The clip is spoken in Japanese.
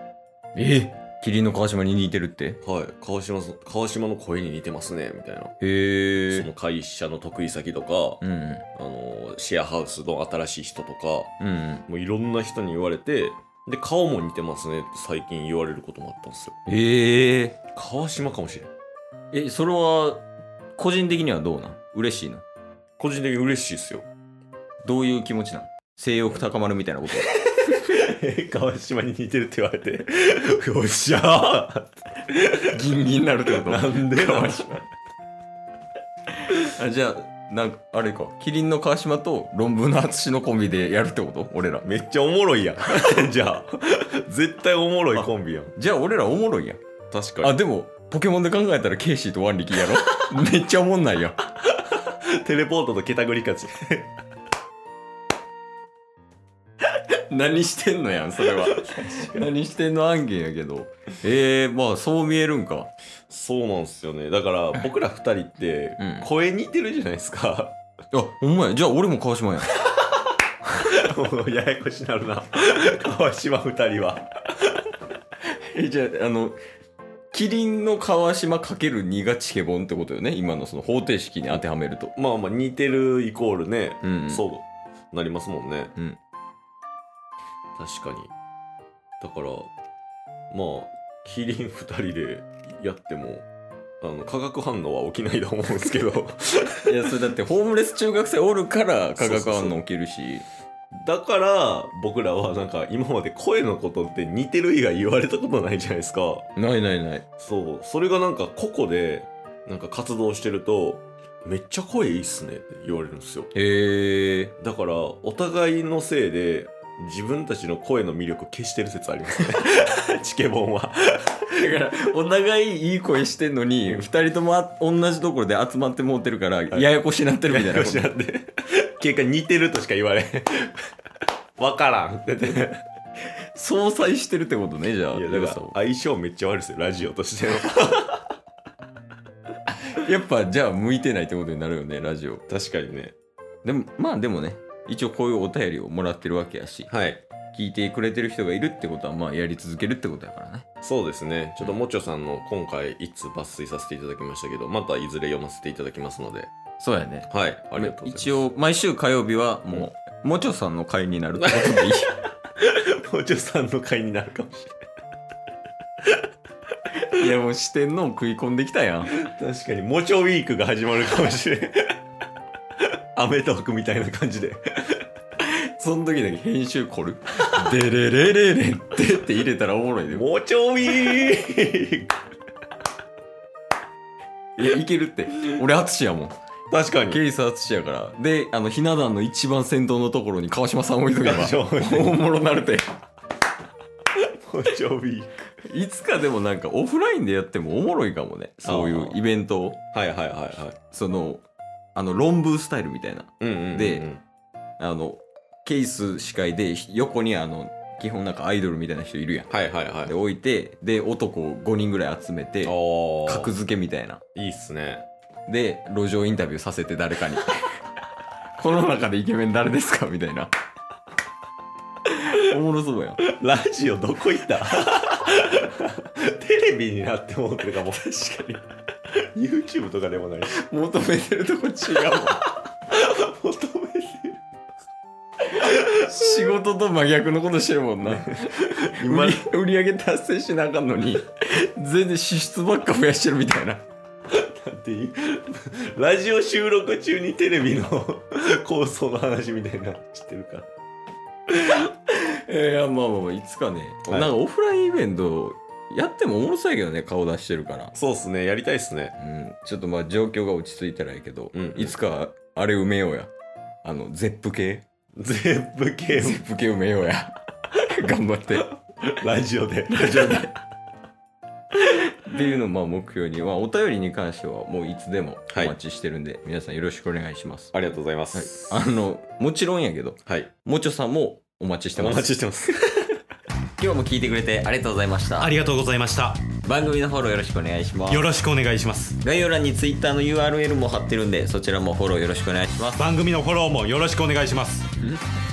えキリンの川島に似てるってはい川島さん川島の声に似てますねみたいなへそのえ会社の得意先とか、うんうんあのシェアハウスの新しい人とかうんもういろんな人に言われてで顔も似てますねって最近言われることもあったんですよええ川島かもしれんえそれは個人的にはどうなん嬉しいな個人的に嬉しいですよどういう気持ちなん性欲高まるみたいなことえ 川島に似てるって言われて よっしゃー ギンギンになるってこなんで川島 あじゃあなんかあれかキリンの川島と論文の淳のコンビでやるってこと俺らめっちゃおもろいやん じゃあ絶対おもろいコンビやんじゃあ俺らおもろいやん確あでもポケモンで考えたらケイシーとワンリキやろ めっちゃおもんないやんテレポートとケタグリ勝ち何してんのやんそれは 何してんの案件やけどえー、まあそう見えるんかそうなんすよねだ から僕ら二人ってうん声似てるじゃないですかあほんまやじゃあ俺も川島やんもう ややこしなるな 川島二人は えじゃああのキリンの川島かける2がチケボンってことよね今のその方程式に当てはめるとまあまあ似てるイコールね、うんそうなりますもんねうん確かにだからまあキリン二人でやってもあの化学反応は起きないと思うんですけ どいやそれだってホームレス中学生おるから化学反応起きるしだから僕らはなんか今まで声のことって似てる以外言われたことないじゃないですかないないないそうそれがなんか個々でなんか活動してるとめっちゃ声いいっすねって言われるんですよへえだからお互いのせいで自分たちの声の魅力を消してる説あり ますねチケボンだはからお互いいい声してんのに2人ともあ同じところで集まってもうてるからはいややこしになってるみたいなややこことしなって結果似てるとしか言われんわからんって いや相殺してるってことねじゃあだ良かさらを相性めっちゃ悪いですよラジオとしてのやっぱじゃあ向いてないってことになるよねラジオ 確かにねでもまあでもね一応こういうお便りをもらってるわけやしはい聞いてくれてる人がいるってことはまあやり続けるってことやからねそうですねちょっともちょさんの今回一通抜粋させていただきましたけどまたいずれ読ませていただきますのでそうやねはいありがとうございます一応毎週火曜日はもうもちょさんの会になるってことでいいもちょさんの回になるかもし いやもう視点の食い込んできたやんれん確かにもちょウィークが始まるかもしれんアメトークみたいな感じでその時だけ編集凝 る「でれれれれって」って入れたらおもろいでもちょウィークいやいけるって俺淳やもん確かにケイス淳やからであのひな壇の一番先頭のところに川島さん置いとけば大物なるてもちょウィークいつかでもなんかオフラインでやってもおもろいかもねそういうイベントをはいはいはいはいそのあの論文スタイルみたいなうんうんうんうんであのケース司会で横にあの基本なんかアイドルみたいな人いるやんはいはいはいで置いてで男を5人ぐらい集めておー格付けみたいないいっすねで路上インタビューさせて誰か にこの中でイケメン誰ですかみたいなおもろそうやんラジオどこ行った テレビになって思ってるかも確かに YouTube とかでもないし求めてるとこ違う求めて仕事と真逆のことしてるもんな今売り売り上げ達成しなあかんのに全然支出ばっか増やしてるみたいな だっていうラジオ収録中にテレビの構想の話みたいなの知ってるかいやまあまあまあいつかね、はいなんかオフラインイベントやってもおもろそうやけどね顔出してるから、そうっすねやりたいっすねうん、ちょっとまあ状況が落ち着いたらやけど、うんうんいつかあれ埋めようやあのゼップ系ゼップゼ系 ップ系埋めよう や頑張ってっラジオで ていうのをまあ目標に、まあ、お便りに関してはもういつでもお待ちしてるんで、皆さんよろしくお願いします、ありがとうございまはいす、あのもちろんやけどはいもちょさんもお待ちしておま待すちしてます今日も聞いてくれてありがとうございましたありがとうございました番組のフォローよろしくお願いしますよろしくお願いします概要欄に Twitter の URL も貼ってるんでそちらもフォローよろしくお願いします番組のフォローもよろしくお願いします